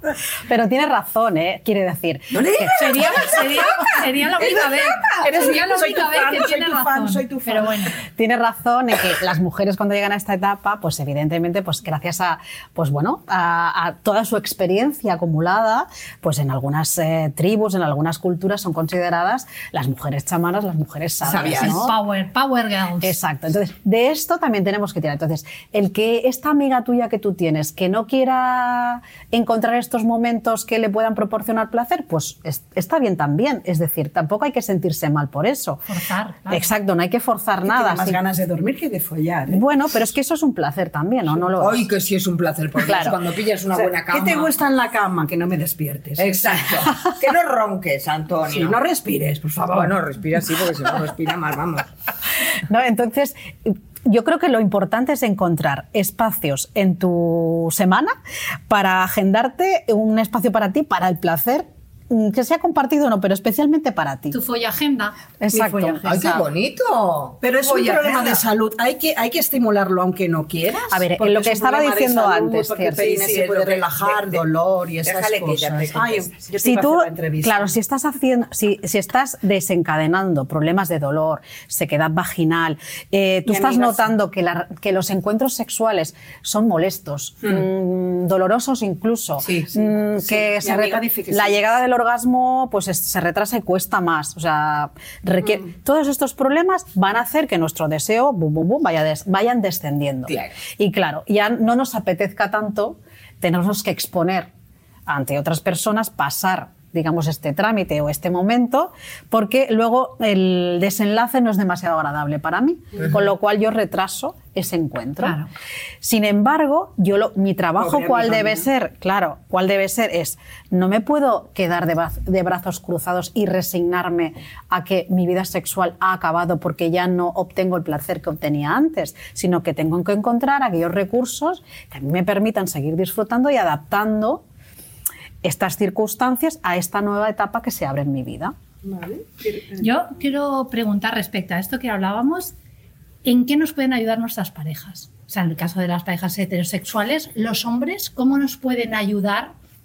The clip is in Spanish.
Pero tiene razón, ¿eh? Quiere decir. que- Sería, sería, sería la única vez. Sería la soy tu única vez fan, que soy tiene tu fan, razón. soy tu fan. Pero bueno, Tiene razón en que las mujeres cuando llegan a esta etapa, pues evidentemente, pues gracias a, pues bueno, a, a toda su experiencia acumulada, pues en algunas eh, tribus, en algunas culturas son consideradas las mujeres chamanas, las mujeres sabias, Sabias. ¿no? power, power girls. Exacto. Entonces, de esto también tenemos que tirar. Entonces, el que esta amiga tuya que tú tienes, que no quiera encontrar estos momentos que le puedan proporcionar placer, pues es- está bien también. Es decir, tampoco hay que sentirse mal por eso. Forzar, claro. Exacto, no hay que forzar Nada, nada. más sí. ganas de dormir que de follar. ¿eh? Bueno, pero es que eso es un placer también, ¿no? No lo es. Ay, que sí es un placer, porque Claro. cuando pillas una O sea, buena cama. ¿Qué te gusta en la cama? Que no me despiertes. Exacto. que no ronques, Antonio. Sí, Eh, no respires, por favor. Bueno, respira así, porque si no respira más, vamos. ¿no? Entonces, yo creo que lo importante es encontrar espacios en tu semana para agendarte un espacio para ti, para el placer, mm, que sea compartido o no, pero especialmente para ti. Tu follagenda. Exacto. Mi ¡Ay, qué bonito! Pero es un Oye, problema nada. de salud. Hay que, hay que estimularlo aunque no quieras. A ver, porque lo que es un estaba problema de diciendo salud, antes, porque cierto. el peine Sí, sí, se es puede lo que- relajar, de- de- dolor y esas déjale que ella cosas. te Ay, conteste. yo te si iba a tú, hacer la entrevista. claro, si estás haciendo, si, si estás desencadenando problemas de dolor, sequedad vaginal, eh, tú Mi estás amiga, notando que, la- que los encuentros sexuales son molestos, mm, dolorosos incluso, Sí, sí, mm, sí. que Mi se amiga re- dice que la sí. llegada del orgasmo pues es- se retrasa y cuesta más, o sea, requiere- todos estos problemas van a hacer que nuestro deseo, bum, bum, bum, vaya des- vayan descendiendo. Claro. Y claro, ya no nos apetezca tanto, tenemos que exponer ante otras personas, pasar, digamos, este trámite o este momento, porque luego el desenlace no es demasiado agradable para mí, con lo cual yo retraso ese encuentro. Claro. Sin embargo, yo lo- mi trabajo, Pobre ¿cuál amiga debe mía. ser? Claro, ¿cuál debe ser? Es, no me puedo quedar de, braz- de brazos cruzados y resignarme a que mi vida sexual ha acabado porque ya no obtengo el placer que obtenía antes, sino que tengo que encontrar aquellos recursos que a mí me permitan seguir disfrutando y adaptando estas circunstancias a esta nueva etapa que se abre en mi vida. Yo quiero preguntar respecto a esto que hablábamos, ¿en qué nos pueden ayudar nuestras parejas? O sea, en el caso de las parejas heterosexuales, los hombres, ¿cómo nos pueden ayudar